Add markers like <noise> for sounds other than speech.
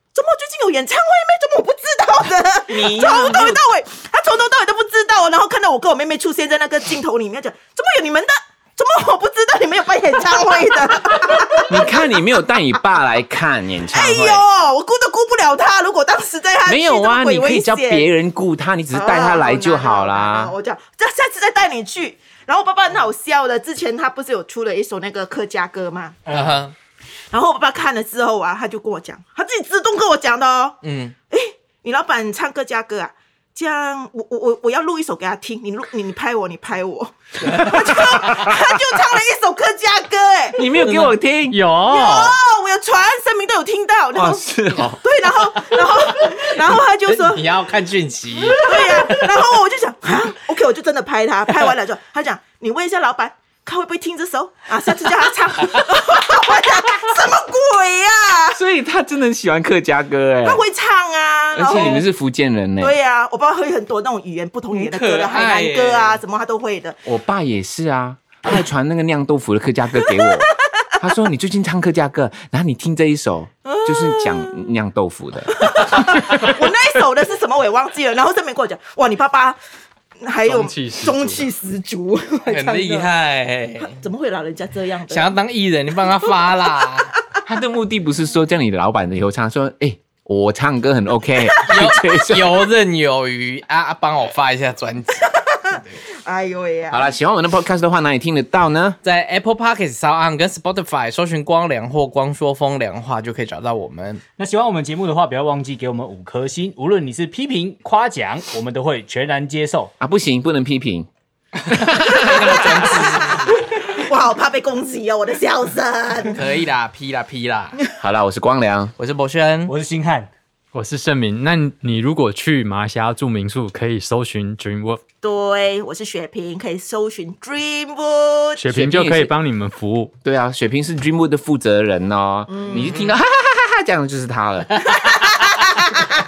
怎么最近有演唱会咩？ <laughs> 怎么我不知道的？从头到尾，他从头到尾都不知道哦。然后看到我跟我妹妹出现在那个镜头里面，讲怎么有你们的？怎么我不知道你们有办演唱会的？ <laughs> 你看你没有带你爸来看演唱哎会。呦，我顾都顾不了他。如果当时带他没有啊，你可以叫别人，人雇他，你只是带他来就好 <laughs> 啊啦我。讲，这下次再带你去。然后我爸爸很好笑的，之前他不是有出了一首那个客家歌嘛？嗯哼，然后我爸爸看了之后啊，他就跟我讲，他自己自动跟我讲的哦。嗯，你老板唱客家歌啊，这样我我我我要录一首给他听，你录你你拍我，你拍我。他就他就唱了一首客家歌，哎，你没有给我听，有哦，我有传，声明都有听到。然哦，后是哦， <laughs> 对，然后然后然后他 <laughs> 就说你。要看俊奇，对呀、然后我就想啊，OK，我就真的拍他，拍完了之后，他讲你问一下老板，看会不会听这首啊，下次叫他唱。我讲什么鬼呀、所以他真的很喜欢客家歌哎他，会唱啊，而然后且你们是福建人哎呢，对呀、我爸爸会很多那种语言不同语言的歌很的，可海爱南歌啊什么他都会的。我爸也是啊，他还传那个酿豆腐的客家歌给 <laughs> 我。他说：“你最近唱客家歌，然后你听这一首，就是讲酿豆腐的。我那一首的是什么我也忘记了，然后这边跟我讲，哇，你爸爸还有中气十足中气十足，很厉。害，怎么会老人家这样的？想要当艺人，你帮他发啦。他的目的不是说叫你老板以后唱，说哎、我唱歌很 OK，你这一首游刃有余啊！啊帮我发一下专辑，哎呦喂呀！好了，喜欢我们的 podcast 的话，哪里听得到呢？在 Apple Podcast、s o u n 跟 Spotify 搜寻“光良”或“光说风凉话”就可以找到我们。那喜欢我们节目的话，不要忘记给我们五颗星。无论你是批评、夸奖，我们都会全然接受。啊，不行，不能批评。我好怕被攻击哦，我的笑 <laughs> 声。可以啦，批啦批啦！好了，我是光良，我是博轩，我是星汉，我是盛明。那你如果去马来西亚住民宿，可以搜寻 Dream Work，对，我是雪萍，可以搜寻 Dreamwood。雪萍就可以帮你们服务。对啊，雪萍是 Dreamwood 的负责人哦。你一听到哈哈哈哈哈，这样就是他了。